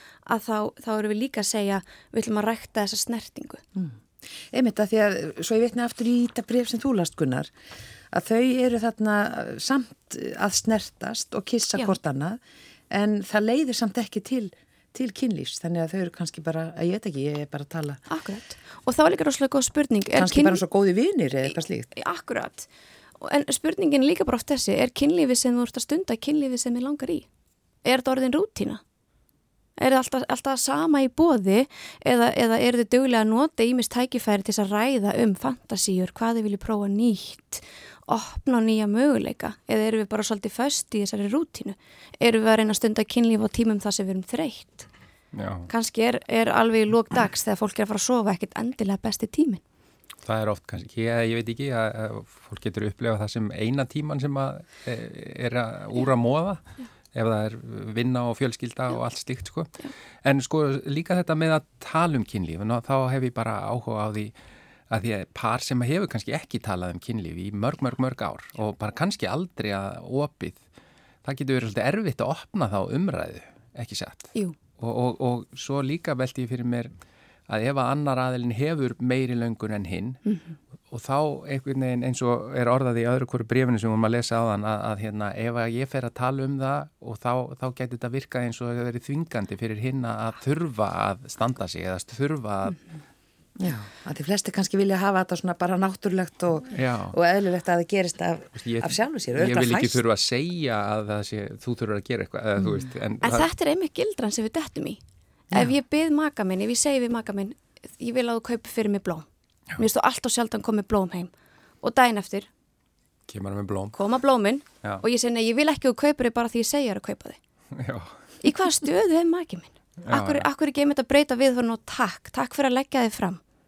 að þá, þá eru við líka að segja við ætlum að rækta þessa snertingu. Mm. Einmitt að því að, svo ég veitni aftur í þetta bref sem þú last Gunnar, að þau eru þarna samt að snertast og kissa Já. hvort annað en það leiðir samt ekki til, til kynlífs þannig að þau eru kannski bara, ég veit ekki, ég er bara að tala. Akkurat. Og þá er líka rosalega góð spurning. Kannski kyn... bara svo góði vinir eða eitthvað slíkt. Akkurat en spurningin líka bara oft þessi er kynlífi sem þú ert að stunda kynlífi sem þið langar í? Er þetta orðin rútína? Er þetta alltaf, alltaf sama í bóði eða, eða er þetta dögulega að nota ímist tækifæri til að ræða um fantasíur, hvað þið vilju prófa nýtt opna nýja möguleika? Eða eru við bara svolítið föst í þessari rútínu? Eru við að reyna að stunda kynlífi á tímum þar sem við erum þreytt? Kannski er, er alveg í lók dags þegar fólk er að fara að sofa ekkert endilega besti tímin það er oft kannski, ég, ég veit ekki að, fólk getur upplegað það sem eina tíman sem að, e, er að úra móða Já. ef það er vinna og fjölskylda Já. og allt slikt sko. en sko líka þetta með að tala um kynlíf þá hef ég bara áhuga á því að því að par sem hefur kannski ekki talað um kynlíf í mörg, mörg, mörg ár og bara kannski aldrei að opið það getur verið svolítið erfitt að opna þá umræðu, ekki sett og, og, og svo líka veldi ég fyrir mér að ef að annar aðilin hefur meiri löngun en hinn mm -hmm. og þá einhvern veginn eins og er orðað í öðru hverju brefinu sem við erum að lesa á þann að, að hérna, ef að ég fer að tala um það og þá, þá getur þetta virkað eins og það verið þvingandi fyrir hinn að þurfa að standa sig eða þurfa að mm -hmm. Já, að því flesti kannski vilja hafa þetta svona bara náttúrulegt og, og eðlulegt að það gerist af, ég, af sjálfu sér. Ég vil ekki þurfa að segja að sé, þú þurfa að gera eitthvað. Mm. Veist, en en það... þetta er einmitt gildran sem við dettum í. Já. Ef ég byrð maka minn, ef ég segi við maka minn, ég vil að þú kaupi fyrir mig blóm. Já. Mér finnst þú allt og sjaldan komið blóm heim. Og daginn eftir blóm. koma blóminn og ég segi, nei, ég vil ekki að þú kaupir þig bara því ég segja að kaupa þig. Í hvað stöðu er maki minn? Akkur, akkur er einmitt að breyta við fyrir nú takk, takk fyrir að leggja þig fram.